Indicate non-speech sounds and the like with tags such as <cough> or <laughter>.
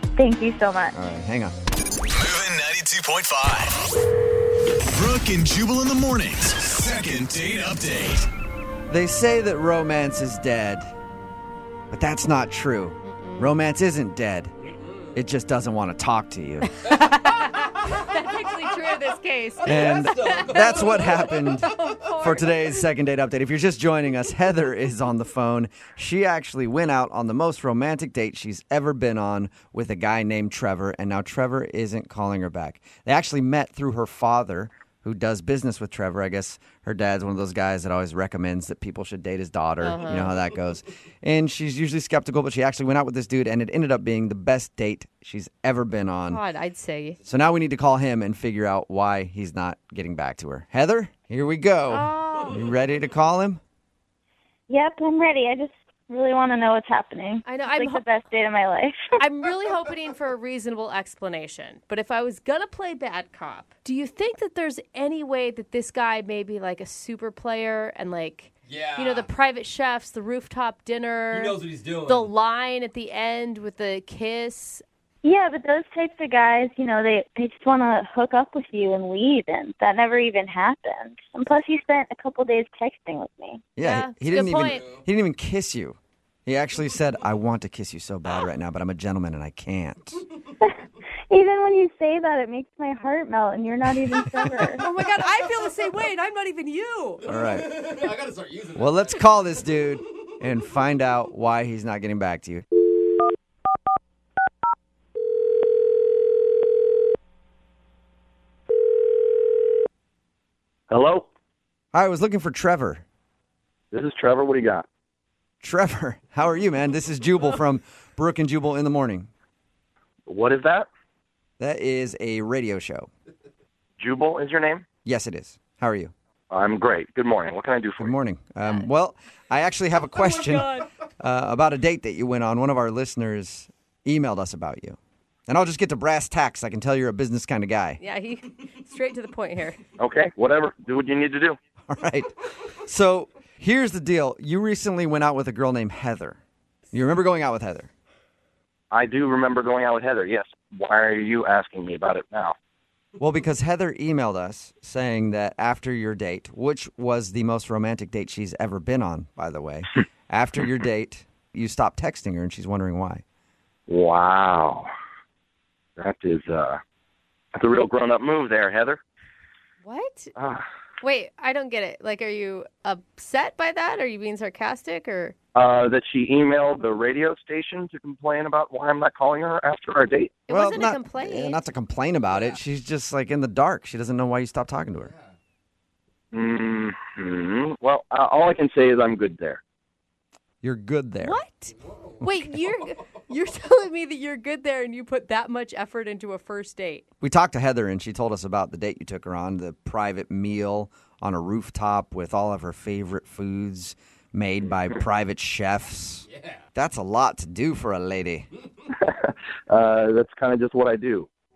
Thank you so much. All right, hang on. Moving 92.5. Brooke and Jubal in the mornings. Second date update. They say that romance is dead, but that's not true. Romance isn't dead, it just doesn't want to talk to you. That's actually true in this case. <laughs> And Still. that's what happened for today's second date update. If you're just joining us, Heather is on the phone. She actually went out on the most romantic date she's ever been on with a guy named Trevor, and now Trevor isn't calling her back. They actually met through her father, who does business with Trevor. I guess her dad's one of those guys that always recommends that people should date his daughter. You know how that goes. And she's usually skeptical, but she actually went out with this dude, and it ended up being the best date she's ever been on. God, I'd say. So now we need to call him and figure out why he's not getting back to her. Heather, here we go. Oh. You ready to call him? Yep, I'm ready. I just really want to know what's happening. I know. It's I'm, like ho- the best date of my life. <laughs> I'm really hoping for a reasonable explanation. But if I was going to play bad cop, do you think that there's any way that this guy may be like a super player and like, Yeah. you know, the private chefs, the rooftop dinner, He knows what he's doing. the line at the end with the kiss? yeah, but those types of guys, you know, they they just want to hook up with you and leave, and that never even happened. And plus, he spent a couple days texting with me. Yeah, he, he it's didn't a good even point. he didn't even kiss you. He actually said, "I want to kiss you so bad right now, but I'm a gentleman and I can't." Even when you say that, it makes my heart melt, and you're not <laughs> even sober. Oh my God, I feel the same way, and I'm not even you. All right. I gotta start using that. Well, let's call this dude and find out why he's not getting back to you. Hello, Hi, I was looking for Trevor. this is Trevor. What do you got? Trevor, how are you, man? This is Jubal from Brooke and Jubal in the Morning. What is that? That is a radio show. Jubal is your name? Yes, it is. How are you? I'm great. Good morning. What can I do for Good you? morning. Um, well, I actually have a question uh, about a date that you went on. One of our listeners emailed us about you. And I'll just get to brass tacks. I can tell you're a business kind of guy. Yeah, he straight to the point here. Okay, whatever. Do what you need to do. All right. So here's the deal you recently went out with a girl named Heather. You remember going out with Heather? I do remember going out with Heather. Yes. Why are you asking me about it now? Well, because Heather emailed us saying that after your date, which was the most romantic date she's ever been on, by the way, after your date, you stopped texting her and she's wondering why. Wow, that is uh, that's a real grown-up move there, Heather. What? Ah. Wait, I don't get it. Like, are you upset by that? Are you being sarcastic or? Uh, that she emailed the radio station to complain about why I'm not calling her after our date. It wasn't a complaint. yeah, Not to complain about it. She's just like in the dark. She doesn't know why you stopped talking to her. hmm Well, uh, all I can say is I'm good there. You're good there. <laughs> What? Wait, you're you're telling me that you're good there and you put that much effort into a first date. We talked to Heather and she told us about the date you took her on, the private meal on a rooftop with all of her favorite foods made <laughs> by private chefs. Yeah. That's a lot to do for a lady. Uh, that's kind of just what I do.